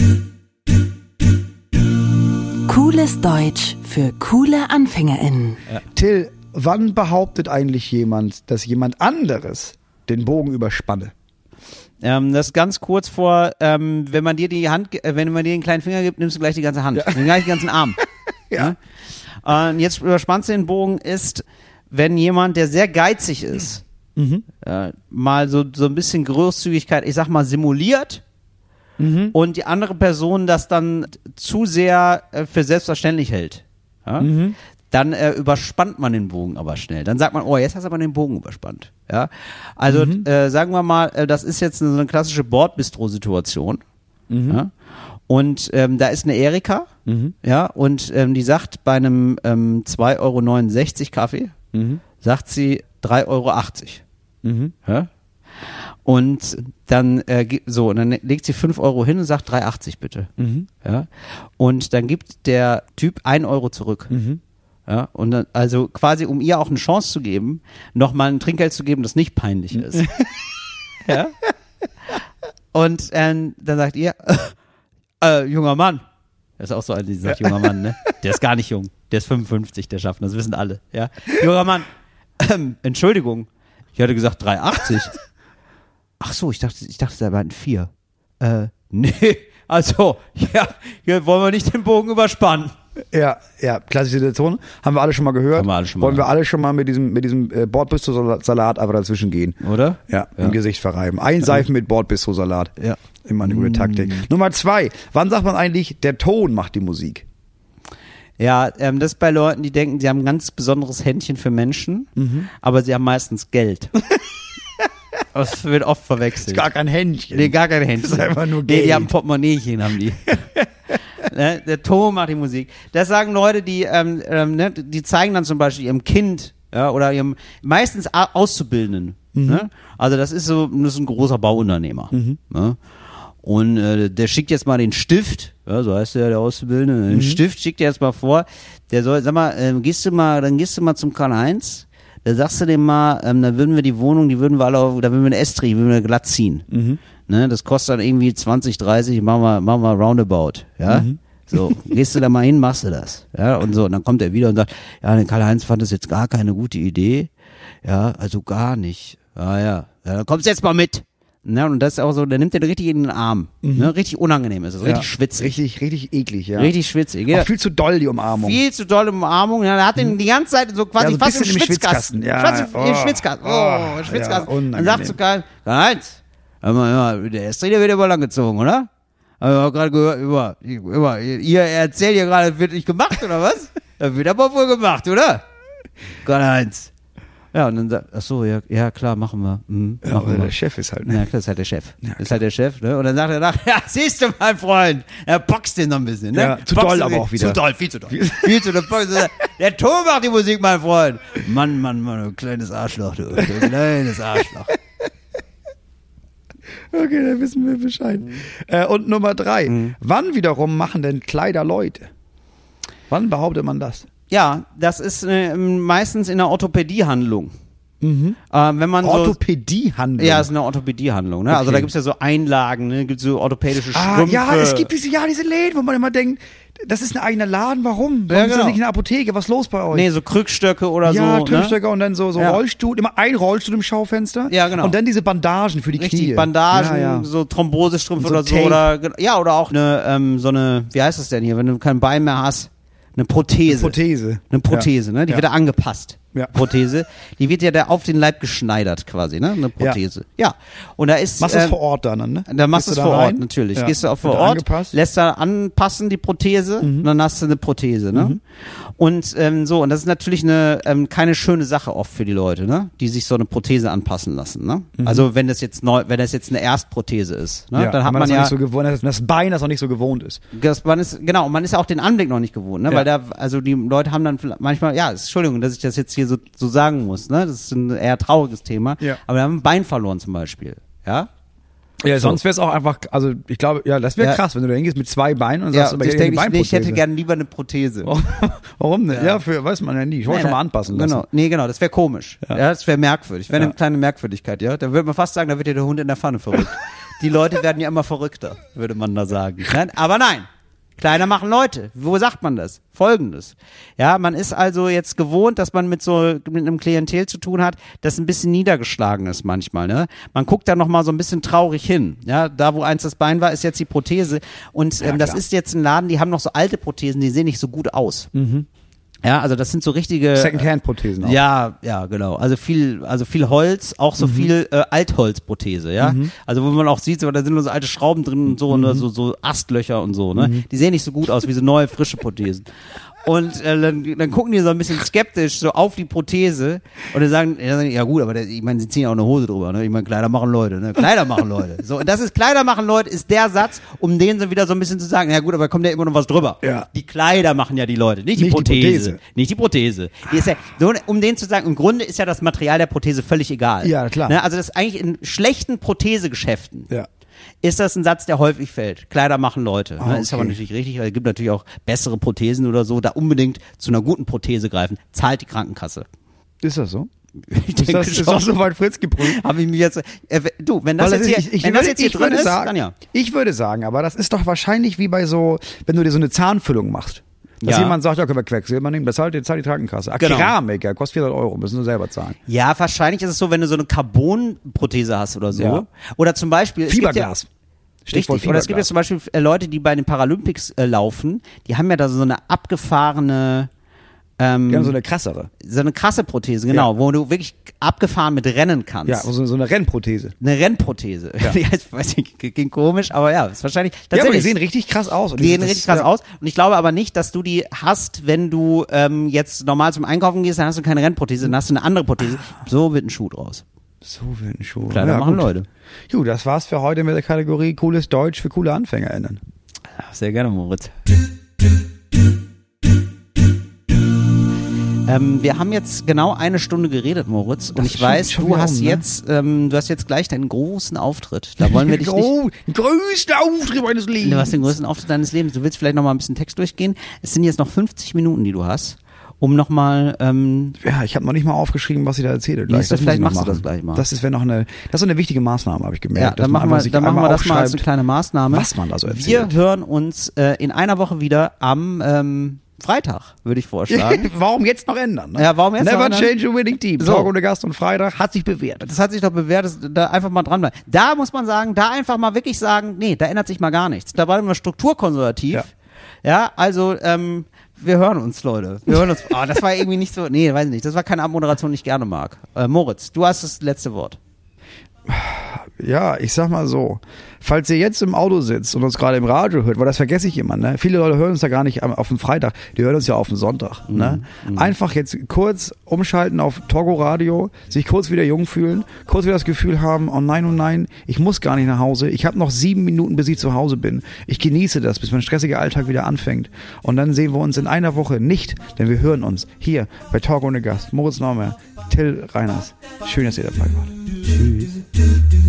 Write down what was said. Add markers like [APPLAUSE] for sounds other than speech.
Cooles Deutsch für coole AnfängerInnen. Till, wann behauptet eigentlich jemand, dass jemand anderes den Bogen überspanne? Ähm, das ist ganz kurz vor, ähm, wenn man dir die Hand, ge- äh, wenn man dir den kleinen Finger gibt, nimmst du gleich die ganze Hand, den gleich den ganzen Arm. Ja. Ja? Und jetzt überspannst du den Bogen ist, wenn jemand, der sehr geizig ist, äh, mal so, so ein bisschen Großzügigkeit, ich sag mal, simuliert und die andere Person das dann zu sehr äh, für selbstverständlich hält. Ja? Dann äh, überspannt man den Bogen aber schnell. Dann sagt man, oh, jetzt hast du aber den Bogen überspannt. Ja? Also äh, sagen wir mal, äh, das ist jetzt so eine klassische Bordbistro-Situation. Ja? Und ähm, da ist eine Erika, ja, und ähm, die sagt bei einem ähm, 2,69 Euro Kaffee, sagt sie 3,80 Euro. Ja? Und dann äh, gi- so, und dann legt sie 5 Euro hin und sagt 3,80 bitte. Ja? Und dann gibt der Typ 1 Euro zurück. Ja? Und dann, also quasi, um ihr auch eine Chance zu geben, nochmal ein Trinkgeld zu geben, das nicht peinlich ist. ja? Und ähm, dann sagt ihr, [LAUGHS] äh, junger Mann. Das ist auch so ein, die sagt, junger Mann, ne? Der ist gar nicht jung. Der ist 55, der Schaffner, das wissen alle, ja? Junger Mann, [CLEARS THROAT] ähm, Entschuldigung. Ich hatte gesagt 380. Ach so, ich dachte, ich dachte, da waren [LAUGHS] vier. Äh, nee. Also, ja, hier wollen wir nicht den Bogen überspannen. Ja, ja, klassische Situation. Haben wir alle schon mal gehört. Haben wir alle schon mal Wollen wir gehört. alle schon mal mit diesem, mit diesem äh, Bordbistro-Salat einfach dazwischen gehen. Oder? Ja, im Gesicht verreiben. Einseifen mit Bordbistro-Salat. Ja. Mm. Immer eine gute Taktik. Nummer zwei. Wann sagt man eigentlich, der Ton macht die Musik? Ja, ähm, das ist bei Leuten, die denken, sie haben ein ganz besonderes Händchen für Menschen, Mhm. aber sie haben meistens [LAUGHS] Geld. das wird oft verwechselt. Gar kein Händchen. Nee, gar kein Händchen. Das ist einfach nur Nee, Geld. die haben ein Portemonnaiechen, haben [LAUGHS] die. ne? Der Ton macht die Musik. Das sagen Leute, die, ähm, ähm, ne? die zeigen dann zum Beispiel ihrem Kind ja, oder ihrem meistens A- Auszubildenden. Mhm. Ne? Also das ist so das ist ein großer Bauunternehmer. Ne? Und äh, der schickt jetzt mal den Stift, ja, so heißt der, der Auszubildende, Mhm. den Stift schickt er jetzt mal vor, der soll, sag mal, ähm, gehst du mal, dann gehst du mal zum Karl-Heinz, da sagst du dem mal, ähm, da würden wir die Wohnung, die würden wir alle, auf, da würden wir eine Estrich, würden wir glatt ziehen. Mhm. Ne, das kostet dann irgendwie 20, 30, machen wir, machen wir roundabout, ja. Mhm. So, gehst du da mal hin, machst du das. Ja, und so, und dann kommt er wieder und sagt, ja, der Karl-Heinz fand das jetzt gar keine gute Idee. Ja, also gar nicht. Ah ja, ja dann kommst du jetzt mal mit. Ne, und das ist auch so, der nimmt den richtig in den Arm. Ne, richtig unangenehm ist es, richtig schwitzig. Richtig, richtig eklig, Mhm. ja. Richtig schwitzig. Auch Ja. viel zu doll, die Umarmung. Hm? Viel zu dolle Umarmung. Ja, er hat ihn die ganze Zeit so quasi Ja, so ein fast im bisschen im Schwitzkasten. Schwitzkasten, ja. Fast im Oh. Schwitzkasten. Oh, Oh, im Schwitzkasten. ja, Und dann sagt unangenehm. sogar, Karl-Heinz, hör mal, hör mal, der Estrid der wird über lang gezogen, oder? Hab ich auch gerade gehört, über, über, ihr erzählt ja gerade, das wird nicht gemacht, oder was? [LAUGHS] Das wird aber wohl gemacht, oder? Karl-Heinz. Ja, und dann sagt, ach so, ja, ja klar, machen wir. Mhm, Ja, machen aber wir. der Chef ist halt, Na ne? klar, das ist halt der Chef. Ja, das ist halt der Chef, ne? Und dann sagt er nach, [LAUGHS] ja, siehst du, mein Freund, er boxt den noch ein bisschen, ne? Ja, zu Boxt doll den- aber auch wieder. Zu doll, viel zu doll. viel zu doll. Boxt den- Der Ton macht die Musik, mein Freund. Mann, Mann, Mann, du kleines Arschloch, du. du kleines [LAUGHS] Arschloch. Okay, dann wissen wir Bescheid. Mm. Äh, und Nummer drei. Wann wiederum machen denn Kleider Leute? Wann behauptet man das? Ja, das ist äh, meistens in der Orthopädiehandlung. Mhm. Ähm, wenn man so, Orthopädiehandel. ja, ist eine Orthopädiehandlung, ne? Also Okay. da gibt's ja so Einlagen, ne? Gibt's so orthopädische Ah, Strümpfe. ja, es gibt diese, ja, diese Läden, wo man immer denkt, das ist ein eigener Laden, warum? Warum Ja, ist das genau. nicht eine Apotheke? Was ist los bei euch? Nee, so Krückstöcke oder ja, so. ne? Türstöcker und dann so, so Ja. Rollstuhl, immer ein Rollstuhl im Schaufenster. Ja, genau. Und dann diese Bandagen für die Knie. richtig Bandagen, Ja, ja. so Thrombosestrümpfe Und so oder so Tape. oder ge- ja oder auch eine ähm, so eine wie heißt das denn hier, wenn du kein Bein mehr hast, eine Prothese. Prothese. Eine Prothese, Ja. ne? Die ja. wird ja angepasst. Ja. Prothese, die wird ja da auf den Leib geschneidert quasi, ne? Eine Ja. Prothese. Ja. Und da ist Machst du es ähm, vor Ort dann, ne? da machst du Gehst es da vor rein? Ort, natürlich. Ja. Gehst du auch vor Wird Ort, Angepasst. Mhm. lässt da anpassen die Prothese und dann hast du eine Prothese, ne? Und ähm, so, und das ist natürlich eine ähm, keine schöne Sache oft für die Leute, ne? Die sich so eine Prothese anpassen lassen, ne? Also wenn das jetzt neu, wenn das jetzt eine Erstprothese ist, ne? Mhm. Ja, dann hat wenn man das noch ja nicht so gewohnt, dass das Bein das noch nicht so gewohnt ist. das, man ist, genau, und man ist ja auch den Anblick noch nicht gewohnt, ne? Ja. Weil da, also die Leute haben dann vielleicht manchmal, ja, es- Entschuldigung, dass ich das jetzt hier so, so sagen muss, ne? Das ist ein eher trauriges Thema. Ja. Aber wir haben ein Bein verloren zum Beispiel. Ja? Ja, sonst wäre es auch einfach, also ich glaube, ja, das wäre Ja. krass, wenn du da hingehst mit zwei Beinen und Ja, sagst, aber ich hier denke, ich, eine nee, ich hätte Beinprothese. Oh. gerne lieber eine Prothese. [LAUGHS] Warum denn? Ja, für, weiß man ja nie. Ich wollte Nee, schon mal da- anpassen lassen. Genau, nee, genau, das wäre komisch. Ja, das wäre merkwürdig. Wäre eine kleine Merkwürdigkeit, ja. Da würde man fast sagen, da wird ja der Hund in der Pfanne verrückt. Die Leute werden ja immer verrückter, würde man da sagen. Nein, aber nein. Kleiner machen Leute. Wo sagt man das? Folgendes. Ja, man ist also jetzt gewohnt, dass man mit so mit einem Klientel zu tun hat, das ein bisschen niedergeschlagen ist manchmal. Ne? Man guckt da noch mal so ein bisschen traurig hin. Ja, da wo einst das Bein war, ist jetzt die Prothese. Und ähm, das klar. ist jetzt ein Laden, die haben noch so alte Prothesen, die sehen nicht so gut aus. Hm. Ja, also das sind so richtige äh, Secondhand-Prothesen auch. ja, ja, genau. Also viel, also viel Holz, auch Mhm. so viel äh, Altholzprothese, ja. Also wo man auch sieht, so, da sind nur so alte Schrauben drin und so, Mhm. ne, so, so Astlöcher und so, ne? Die sehen nicht so gut aus wie so neue, frische Prothesen. Und äh, dann, dann gucken die so ein bisschen skeptisch so auf die Prothese und dann sagen, ja, sagen die, ja gut, aber der, ich meine, sie ziehen ja auch eine Hose drüber, ne? Ich meine, Kleider machen Leute, ne? Kleider machen Leute. So, und das ist Kleider machen Leute, ist der Satz, um den so wieder so ein bisschen zu sagen, ja gut, aber kommt ja immer noch was drüber. Ja. Die Kleider machen ja die Leute, nicht die Nicht die Prothese. Prothese. Nicht die Prothese. Die ist ja, so, um den zu sagen, im Grunde ist ja das Material der Prothese völlig egal. Ja, klar. Ne, also das ist eigentlich in schlechten Prothesegeschäften Ja. ist das ein Satz, der häufig fällt. Kleider machen Leute. Ah, ne? Ist okay. aber natürlich richtig, weil es gibt natürlich auch bessere Prothesen oder so. Da unbedingt zu einer guten Prothese greifen, zahlt die Krankenkasse. [LAUGHS] Ist das so? Ich Ist das, ist das soweit Fritz geprüft? Habe ich mir jetzt. Äh, du, wenn das Weil jetzt ist- hier, ich, ich, wenn würde, das jetzt hier ich drin würde ist, sagen, dann ja. Ich würde sagen, aber das ist doch wahrscheinlich wie bei so, wenn du dir so eine Zahnfüllung machst. Dass Ja. jemand sagt, ja, können wir Quecksilber nehmen, das zahlt die, zahlt die Krankenkasse. Ah, Genau. Keramik, ja, kostet 400 Euro, müssen nur selber zahlen. Ja, wahrscheinlich ist es so, wenn du so eine Carbon-Prothese hast oder so. Ja. Oder zum Beispiel. es gibt Fiberglas. Ja, Stichwort Richtig. Oder es gibt jetzt Fiberglas. zum Beispiel äh, Leute, die bei den Paralympics äh, laufen, die haben ja da so eine abgefahrene, ähm, Die haben so eine krassere. so eine krasse Prothese, genau, wo du wirklich abgefahren mit rennen kannst. Ja, also- so, so eine Rennprothese. eine Rennprothese. [LAUGHS] Ja. ich weiß nicht, ging komisch, aber ja, ist wahrscheinlich. Ja, aber die tatsächlich- sehen richtig krass aus. Und die sehen das- richtig krass ja. aus. Und ich glaube aber nicht, dass du die hast, wenn du ähm, jetzt normal zum Einkaufen gehst, dann hast du keine Rennprothese, dann hast du eine andere Prothese. So wird ein Schuh draus. So werden schon. Kleider machen Leute. Ju, das war's für heute mit der Kategorie cooles Deutsch für coole AnfängerInnen. Sehr gerne, Moritz. Ähm, wir haben jetzt genau eine Stunde geredet, Moritz. Und Das ich ist schon- weiß, schon du wieder hast um, ne? jetzt, ähm, du hast jetzt gleich deinen großen Auftritt. Da wollen wir dich nicht, Gro- größter Auftritt meines Lebens. Du hast den größten Auftritt deines Lebens. Du willst vielleicht noch mal ein bisschen Text durchgehen. Es sind jetzt noch 50 Minuten, die du hast, um noch mal. Ähm, Ja, ich habe noch nicht mal aufgeschrieben, was ich da erzähle. Siehst du, muss ich vielleicht noch machst du machen. das gleich mal. Das ist, wenn noch eine, das ist so eine wichtige Maßnahme, habe ich gemerkt. ja, dass dann machen man einfach wir, sich dann machen wir einmal das mal als eine [LAUGHS] aufschreibt. kleine Maßnahme. was man da so wir erzählt. hören uns äh, in einer Woche wieder am ähm, Freitag, würde ich [LAUGHS] vorschlagen. warum jetzt noch ändern? Ne? Ja, warum jetzt Never noch ändern? change a winning team. So. Talk ohne Gast und Freitag hat sich bewährt. Das hat sich doch bewährt, dass- da einfach mal dran bleiben. Da muss man sagen, da einfach mal wirklich sagen, nee, da ändert sich mal gar nichts. Da waren wir strukturkonservativ. Ja, Ja. also ähm, wir hören uns, Leute. Wir hören uns. Ah, das war irgendwie nicht so, nee, weiß ich nicht. Das war keine Abmoderation, die ich gerne mag. Äh, Moritz, du hast das letzte Wort. Ja, ich sag mal so. Falls ihr jetzt im Auto sitzt und uns gerade im Radio hört, weil das vergesse ich immer, ne? Viele Leute hören uns ja gar nicht am- auf dem Freitag, die hören uns ja auf dem Sonntag, ne? Einfach jetzt kurz umschalten auf Togo Radio, sich kurz wieder jung fühlen, kurz wieder das Gefühl haben, oh nein, oh nein, ich muss gar nicht nach Hause, ich habe noch sieben Minuten, bis ich zu Hause bin. Ich genieße das, bis mein stressiger Alltag wieder anfängt. Und dann sehen wir uns in einer Woche nicht, denn wir hören uns hier bei Talk ohne Gast. Moritz Normer, Till Reiners. Schön, dass ihr dabei wart.